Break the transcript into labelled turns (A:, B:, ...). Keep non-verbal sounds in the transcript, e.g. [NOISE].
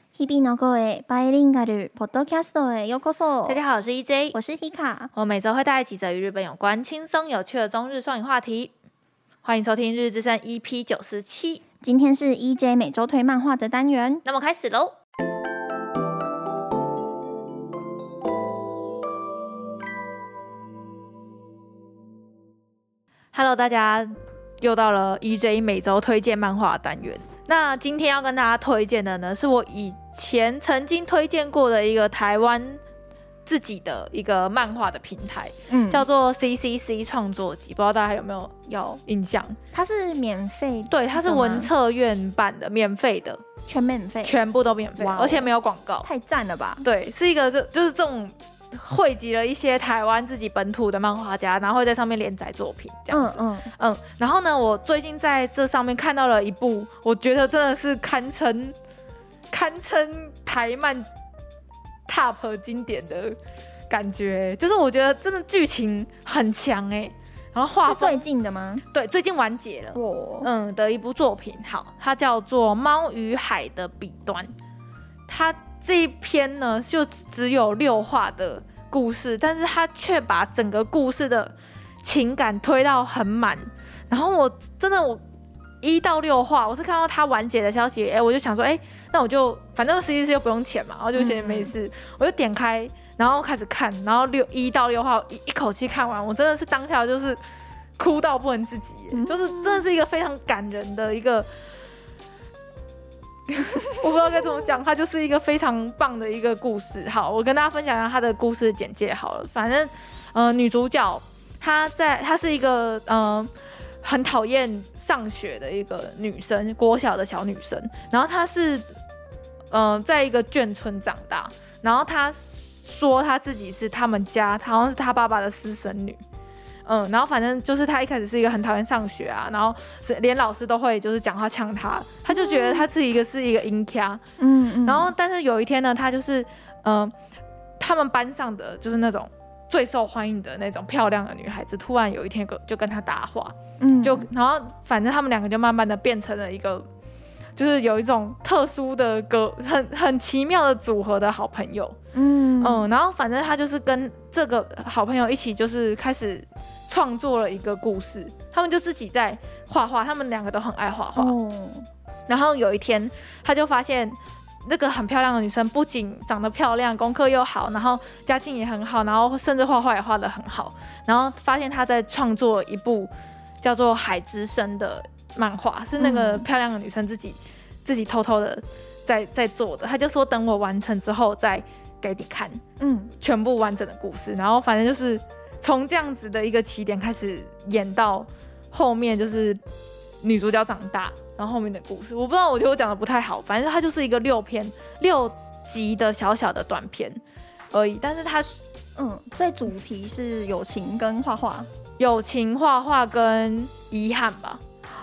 A: 日々の声バイリンガルポッドキャストへようこそ
B: 大。家好，我是 EJ，
A: 我是 Hika。
B: 我每周会带来几则与日本有关、轻松有趣的中日双语话题。欢迎收听《日日之声》EP 九十七。
A: 今天是 E EJ 每周推漫画的单元。
B: 那么开始喽。Hello，大家又到了 EJ 每周推荐漫画的单元。那今天要跟大家推荐的呢，是我以前曾经推荐过的一个台湾自己的一个漫画的平台，
A: 嗯，
B: 叫做 CCC 创作集，不知道大家有没有
A: 有，
B: 印象？
A: 它是免费，
B: 对，它是
A: 懂
B: 文
A: 吗
B: 策院办的，免费的，
A: 全免费，
B: 全部都免费，
A: 哇哦
B: 而且没有广告。
A: 太赞了吧？
B: 对，是一个这就是这种汇集了一些台湾自己本土的漫画家，然后会在上面连载作品这样
A: 嗯
B: 子。
A: 嗯，
B: 嗯然后呢，我最近在这上面看到了一部，我觉得真的是堪称堪称台漫 top 经典的感觉，就是我觉得真的剧情很强哎、然后画
A: 是最
B: 风
A: 近的吗？
B: 对最近完结了。
A: 我
B: 嗯的一部作品，好，它叫做《猫与海的彼端》。它这一篇呢，就只有六话的故事，但是它却把整个故事的情感推到很满。然后我真的我一到六话，我是看到它完结的消息，哎、我就想说，哎、那我就反正 C D C 又不用钱嘛，然后就闲着没事，我就点开，然后开始看，然后六一到六话一一口气看完，我真的是当下就是哭到不能自己耶，
A: 嗯
B: 就是真的是一个非常感人的一个。 [LAUGHS] 我不知道该怎么讲，它就是一个非常棒的一个故事。好，我跟大家分享一下它的故事简介好了。反正，呃，女主角她在她是一个呃很讨厌上学的一个女生，国小的小女生。然后她是嗯、呃在一个眷村长大，然后她说她自己是他们家，好像是她爸爸的私生女。嗯，然后反正就是她一开始是一个很讨厌上学啊，然后是连老师都会就是讲话呛她，她就觉得她自己一个是一个阴咖，
A: 嗯嗯，
B: 然后但是有一天呢，她就是嗯、呃他们班上的就是那种最受欢迎的那种漂亮的女孩子，突然有一天跟就跟她搭话，
A: 嗯
B: 就然后反正他们两个就慢慢的变成了一个，就是有一种特殊的个很很奇妙的组合的好朋友，
A: 嗯
B: 嗯，然后反正他就是跟这个好朋友一起，就是开始创作了一个故事，他们就自己在画画，他们两个都很爱画画，
A: 哦，
B: 然后有一天，他就发现那个很漂亮的女生不仅长得漂亮，功课又好，然后家境也很好，然后甚至画画也画得很好。然后发现他在创作一部叫做《海之声》的漫画，是那个
A: 嗯
B: 漂亮的女生自己、自己偷偷的在在做的。他就说等我完成之后再给你看
A: 嗯
B: 全部完整的故事。然后反正就是从这样子的一个起点开始演到后面，就是女主角长大，然后后面的故事，我不知道，我觉得我讲的不太好，反正它就是一个六篇 [LAUGHS] 六集的小小的短片而已，但是它
A: 嗯，所以主题是友情跟画画，
B: 友情、画画跟遗憾吧，